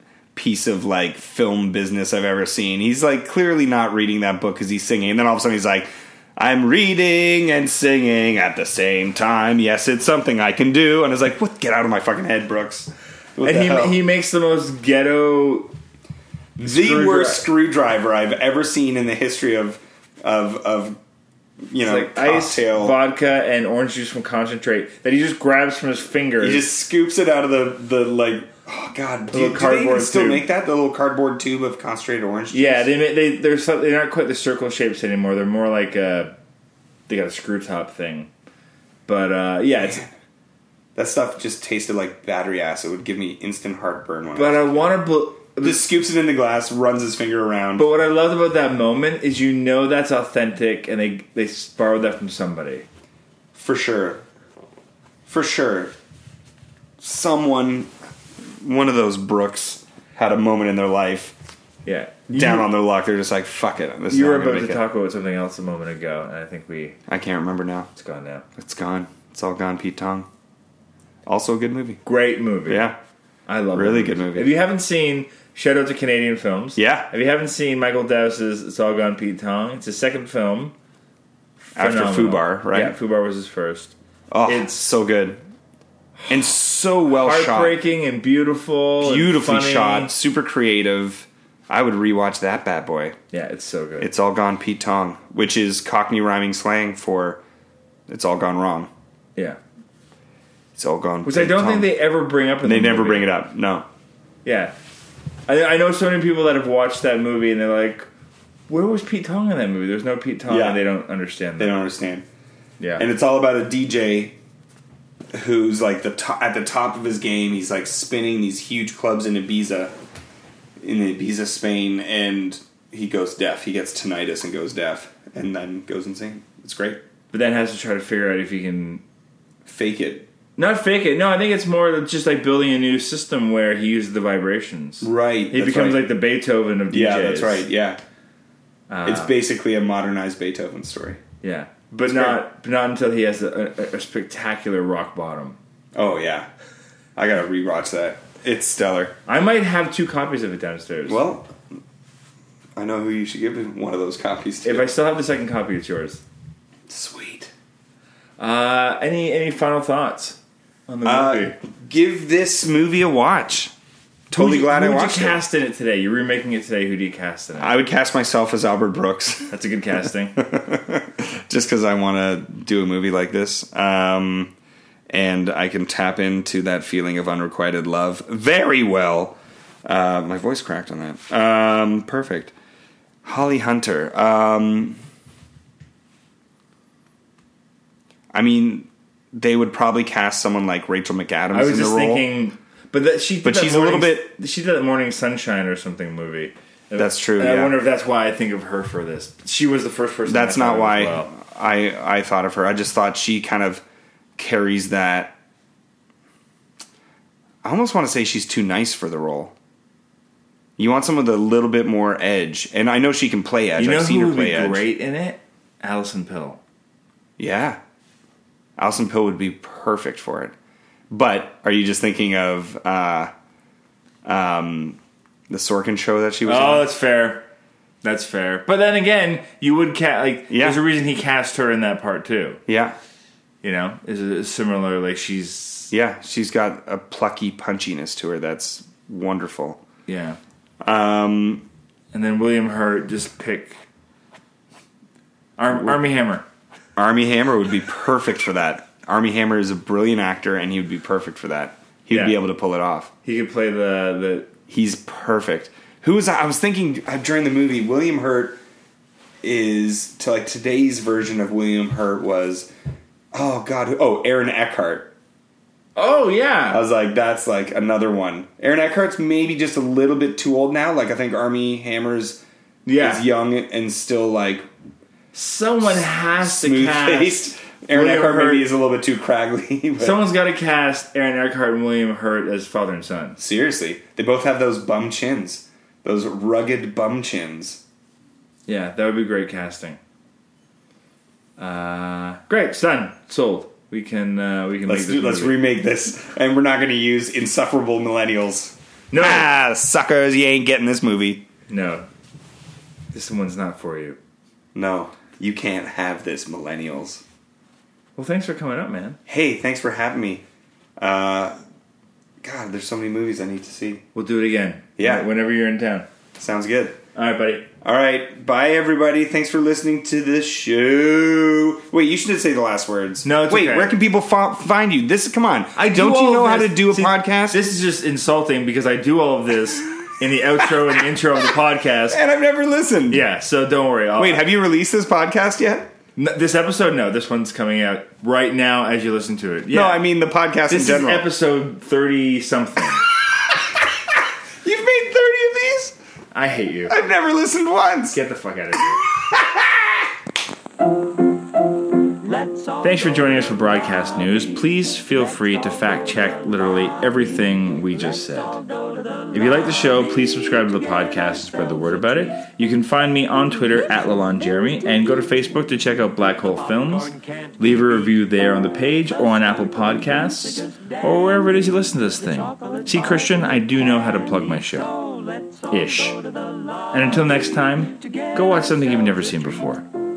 piece of like film business I've ever seen. He's like clearly not reading that book because he's singing. And then all of a sudden he's like, I'm reading and singing at the same time. Yes, it's something I can do. And I was like, what? Get out of my fucking head, Brooks. What and the he hell? he makes the most ghetto. the worst screwdriver I've ever seen in the history of of of you know Like ice, cocktail vodka, and orange juice from concentrate that he just grabs from his fingers. He just scoops it out of the the like. Oh God! little Do, do they even cardboard still tube. make that the little cardboard tube of concentrated orange? juice? Yeah, they ma- they they're so, they're not quite the circle shapes anymore. They're more like a they got a screw top thing. But uh, yeah, it's, that stuff just tasted like battery acid. It would give me instant heartburn. When but I, I want to. Bl- just scoops it in the glass, runs his finger around. but what I loved about that moment is you know that's authentic, and they they borrowed that from somebody. for sure, for sure, someone, one of those Brooks had a moment in their life Yeah, down you, on their luck. They're just like, "Fuck it." This is You how were I'm gonna about to make it. talk about something else a moment ago, and I think we I can't remember now. it's gone now. It's gone. It's all gone. Pete Tong. Also a good movie. Great movie. Yeah. I love Really that good movie. If you haven't seen Shout Out to Canadian Films, Yeah. If you haven't seen Michael Dowse's It's All Gone Pete Tong, it's his second film. After Phenomenal. Fubar, right? Yeah, Fubar was his first. Oh, It's- it's so good and so well shot, Heartbreaking and beautiful, and beautifully funny. shot, super creative. I would rewatch that bad boy. Yeah, it's so good. It's all gone Pete Tong, which is Cockney rhyming slang for "it's all gone wrong." yeah, It's all gone. which I don't think they ever bring up. In they the never movie. bring it up. No, Yeah, I, I know so many people that have watched that movie and they're like, "Where was Pete Tong in that movie?" There's no Pete Tong, Yeah. and they don't understand that. they don't understand. yeah, and it's all about a DJ who's like the to- at the top of his game. He's like spinning these huge clubs in Ibiza, in Ibiza, Spain, and he goes deaf. He gets tinnitus and goes deaf, and then goes insane. It's great. but then has to try to figure out if he can Fake it, not fake it. No, I think it's more just like building a new system where he uses the vibrations. right? He becomes like the Beethoven of DJs. yeah, that's right. Yeah, Uh, it's basically a modernized Beethoven story. yeah, but It's not but not until he has a, a, a spectacular rock bottom. Oh yeah, I gotta rewatch that. It's stellar. I might have two copies of it downstairs. Well, I know who you should give one of those copies to. if I still have the second copy, it's yours. Sweet. Uh, any any final thoughts on the Uh, movie? give this movie a watch. Totally Who'd you- glad I who'd watched you it. cast in it today. You're remaking it today. Who do you cast in it? I would cast myself as Albert Brooks That's a good casting. just because I want to do a movie like this. Um, and I can tap into that feeling of unrequited love very well. Uh, my voice cracked on that. Um, perfect. Holly Hunter. Um, I mean, they would probably cast someone like Rachel McAdams I was in just the role. thinking, but that she, did But that she's a little Morning- She did that Morning Sunshine or something movie. That's true, And I yeah. wonder if that's why I think of her for this. She was the first person. That's I thought not of why as well. I I thought of her. I just thought she kind of carries that. I almost want to say she's too nice for the role. You want someone with a little bit more edge, and I know she can play edge. You know I've seen who her would be play edge. great in it? Allison Pill. Yeah. Alison Pill would be perfect for it. But are you just thinking of uh, um, the Sorkin show that she was Oh, on? that's fair. That's fair. But then again, you would cast like Yeah. there's a reason he cast her in that part too. Yeah. You know, is a similar like she's Yeah. She's got a plucky punchiness to her that's wonderful. yeah. Um, And then William Hurt just pick Arm, Army Hammer. Army Hammer would be perfect for that. Army Hammer is a brilliant actor, and he would be perfect for that. He would Yeah. be able to pull it off. He could play the He's perfect. Who was I I was thinking uh, during the movie? William Hurt is to like today's version of William Hurt was oh god who- oh Aaron Eckhart. the oh I yeah was like that's like another one. Aaron Eckhart's maybe just a little bit too old now. Like I think Army Hammer's yeah. is young and still like Someone has to smooth cast. faced. Aaron William Eckhart Hurt. maybe is a little bit too craggly. but- Someone's got to cast Aaron Eckhart and William Hurt as father and son. Seriously, they both have those bum chins, those rugged bum chins. Yeah, that would be great casting. Uh, great, it's done, sold. We can uh, we can Let's make this do, let's movie. remake this, and we're not going to use insufferable millennials. no Ah, suckers! You ain't getting this movie. no. This one's not for you. No, you can't have this, millennials. Well, thanks for coming up, man. Hey, thanks for having me. Uh, God, there's so many movies I need to see. We'll do it again. Yeah. whenever you're in town. Sounds good. All right, buddy. All right, bye everybody. Thanks for listening to the show. Wait, you should say the last words. No, it's wait. okay. Where can people fo- find you? This come on. don't all you of know how this- to do a See, podcast? This is just insulting because I do all of this in the outro and the intro of the podcast. and I've never listened. Yeah, so don't worry. I'll, Wait, have you released this podcast yet? N- this episode? No, this one's coming out right now as you listen to it. Yeah. No, I mean the podcast this in general. is episode thirty something. You've made thirty of these. I hate you. I've never listened once. Get the fuck out of here. Let's all Thanks for go joining to us for the Broadcast News. lobby. Please feel free to fact check literally everything we just said. If you like the show, please subscribe to the podcast and spread the word about it. You can find me on Twitter at LalonJeremy and go to Facebook to check out Black Hole Films. Leave a review there on the page or on Apple Podcasts or wherever it is you listen to this thing. See, Christian, I do know how to plug my show. Oh, let's all Ish. go to the lobby. And until next time, go watch something you've never seen before.